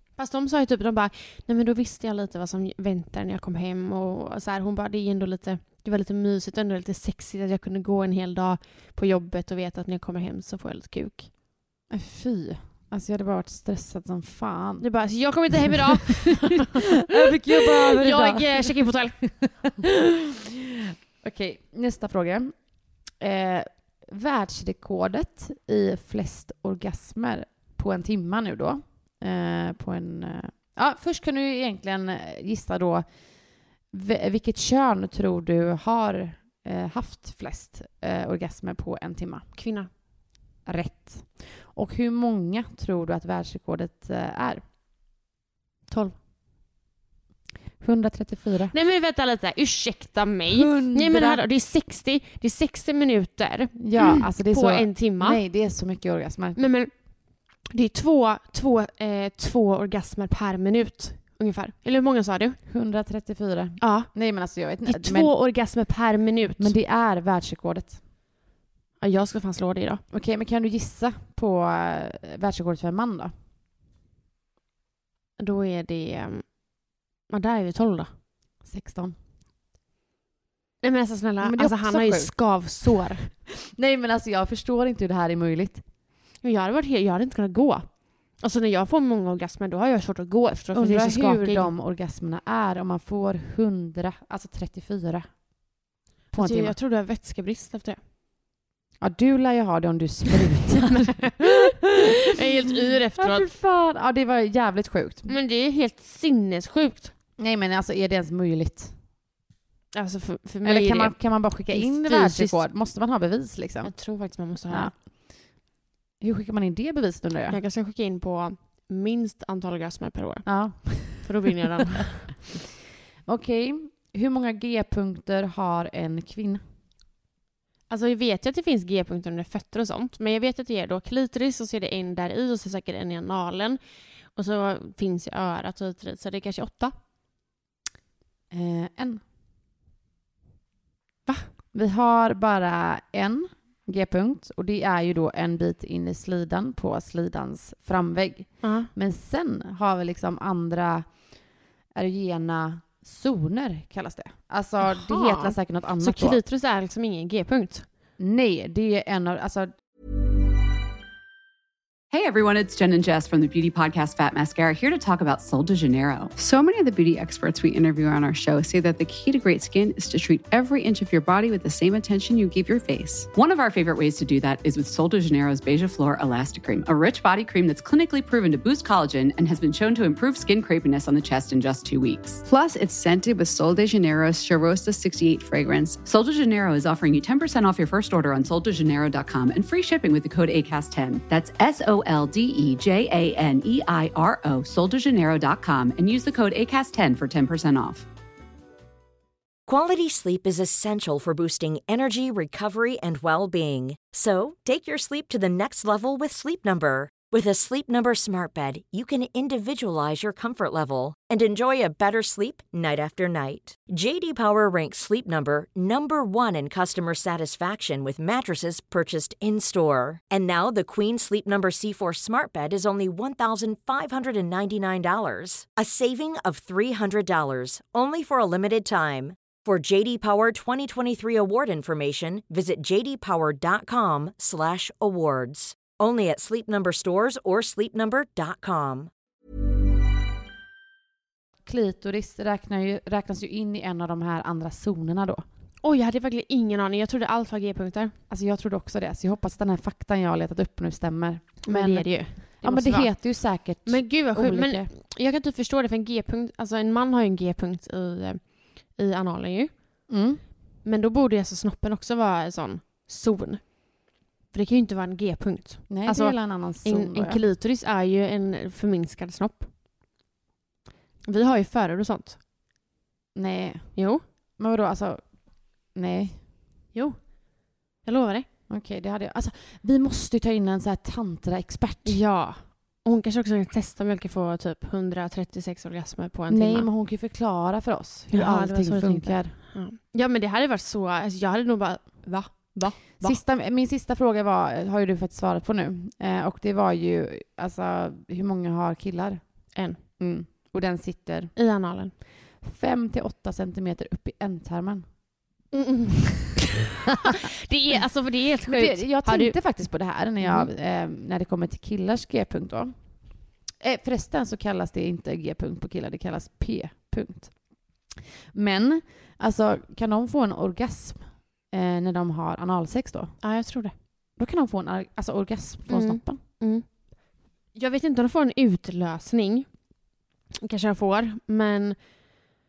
Fast de sa ju typ, de bara, nej men då visste jag lite vad som väntar när jag kom hem och så här. Hon bara, det är ändå lite, det var lite mysigt ändå lite sexigt att jag kunde gå en hel dag på jobbet och veta att när jag kommer hem så får jag lite kuk. äh, fy. Alltså jag hade bara varit stressad som fan. Du bara, "Så jag kommer inte hem idag. jag fick jobba över idag. jag eh, checkar in på hotell. Okej, nästa fråga. Eh, världsrekordet i flest orgasmer på en timma nu då. Eh, på en, eh, ja, först kan du ju egentligen eh, gissa då v- vilket kön tror du har eh, haft flest eh, orgasmer på en timma? Kvinna. Rätt. Och hur många tror du att världsrekordet eh, är? 12. 134. Nej men vänta lite, ursäkta mig. 100. Nej men här, det är 60, det är 60 minuter ja, alltså det är på så, en Mm. timma. Nej, det är så mycket orgasmer. Men, men, det är två, två, eh, två orgasmer per minut ungefär. Eller hur många sa du? 134. Ja. Nej men alltså jag vet Det inte. är två men, orgasmer per minut. men det är världsrekordet. ja, jag ska fan slå det idag. Okej, men kan du gissa på eh, världsrekordet för en man då? Då är det... eh, Ja, där är vi 12 då. 16. Nej men alltså snälla, Men det är alltså, också han har ju sjukt. skavsår. Nej men alltså jag förstår inte hur det här är möjligt. Men jag hade, varit, helt- jag hade inte kunnat gå. Alltså när jag får många orgasmer då har jag svårt att gå efteråt för jag är så Undrar hur skakig. de orgasmerna är om man får 100, alltså 34. På en alltså, timme. jag tror du har vätskebrist efter det. Ja du lär ju ha det om du sprutar. Jag är helt yr ja för efteråt. Mm. fan. Ja det var jävligt sjukt. Men det är helt sinnessjukt. Nej men alltså är det ens möjligt? Alltså för, för mig Eller är kan det... man, kan man bara skicka in fysiskt- världsrekord? Måste man ha bevis liksom? Jag tror faktiskt man måste ha Ja. Hur skickar man in det beviset undrar jag? Jag ska skicka in på minst antal orgasmer per år. Ja. För då vinner jag den. Okej. Hur många G-punkter har en kvinna? Alltså jag vet ju att det finns g-punkter under fötter och sånt. Men jag vet att det är då klitoris och så är det en där i och så säkert en i analen. Och så finns ju örat och hit och dit, Så det är kanske åtta. Eh, en. Va? Vi har bara en G-punkt och det är ju då en bit in i slidan på slidans framvägg. Men sen har vi liksom andra erogena zoner kallas det. Alltså det Jaha. heter säkert något annat Så då. klitoris är liksom ingen g-punkt. Nej, det är en av, alltså Hey everyone, it's Jen and Jess from the beauty podcast Fat Mascara here to talk about Sol de Janeiro. So many of the beauty experts we interview on our show say that the key to great skin is to treat every inch of your body with the same attention you give your face. One of our favorite ways to do that is with Sol de Janeiro's Beija Flor Elastic Cream, a rich body cream that's clinically proven to boost collagen and has been shown to improve skin crepiness on the chest in just two weeks. Plus, it's scented with Sol de Janeiro's Charosta 68 fragrance. Sol de Janeiro is offering you 10% off your first order on soldejaneiro.com and free shipping with the code ACAST10. That's S O L D E J A N E I R O, soldejaneiro.com, and use the code ACAST10 for 10% off. Quality sleep is essential for boosting energy, recovery, and well being. So, take your sleep to the next level with Sleep Number. With a Sleep Number smart bed, you can individualize your comfort level and enjoy a better sleep night after night. JD Power ranks Sleep Number number one in customer satisfaction with mattresses purchased in store. And now the Queen Sleep Number C4 smart bed is only $1,599, a saving of $300 only for a limited time. For JD Power 2023 award information, visit jdpower.com/awards. Only at Sleep Number stores or sleepnumber.com. klitoris räknar ju, räknas ju in i en av de här andra zonerna då. Oj, jag hade verkligen ingen aning. Jag trodde allt var g-punkter. Alltså jag trodde också det, så jag hoppas att den här faktan jag har letat upp nu stämmer. Men, det är det ju. Det ja, men måste det vara. heter ju säkert Men gud vad sjukt. olika. Men jag kan inte förstå det för en g-punkt, alltså en man har ju en g-punkt i, eh, i analen ju. Mm. Men då borde ju alltså snoppen också vara en sån zon. För det kan ju inte vara en g-punkt. Nej, alltså, det är väl en annan zon. En, då, en ja. klitoris är ju en förminskad snopp. Vi har ju föror och sånt. Nej, Jo. men vadå alltså? Nej, Jo. Jag lovar dig. okej det hade jag. Alltså, vi måste ju ta in en så här tantraexpert. Ja. Och hon kanske också kan testa om jag kan få typ 136 orgasmer på en Nej, timme. men hon kan ju förklara för oss hur Ja, det var så allting jag tänkte. funkar. Ja. ja men det hade varit så, alltså, jag hade nog bara va? Va? Va? Sista, min sista fråga var, har ju du faktiskt svarat på nu. Eh, och det var ju, alltså hur många har killar? En. Mm. Och den sitter I analen. 5 till 8 centimeter upp i ändtarmen. Det är, alltså, för det är helt Mm, Men det- sjukt. Jag Har du- Mm. tänkte faktiskt på det här när, jag, eh, när det kommer till killars g-punkt då. Eh, förresten så kallas det inte g-punkt på killar, det kallas p-punkt. Men, alltså kan de få en orgasm eh, när de har analsex då? Ja, jag tror det. Då kan de få en ar- alltså, orgasm från Mm. snoppen. Mm. Jag vet inte om de får en utlösning. Kanske de får, men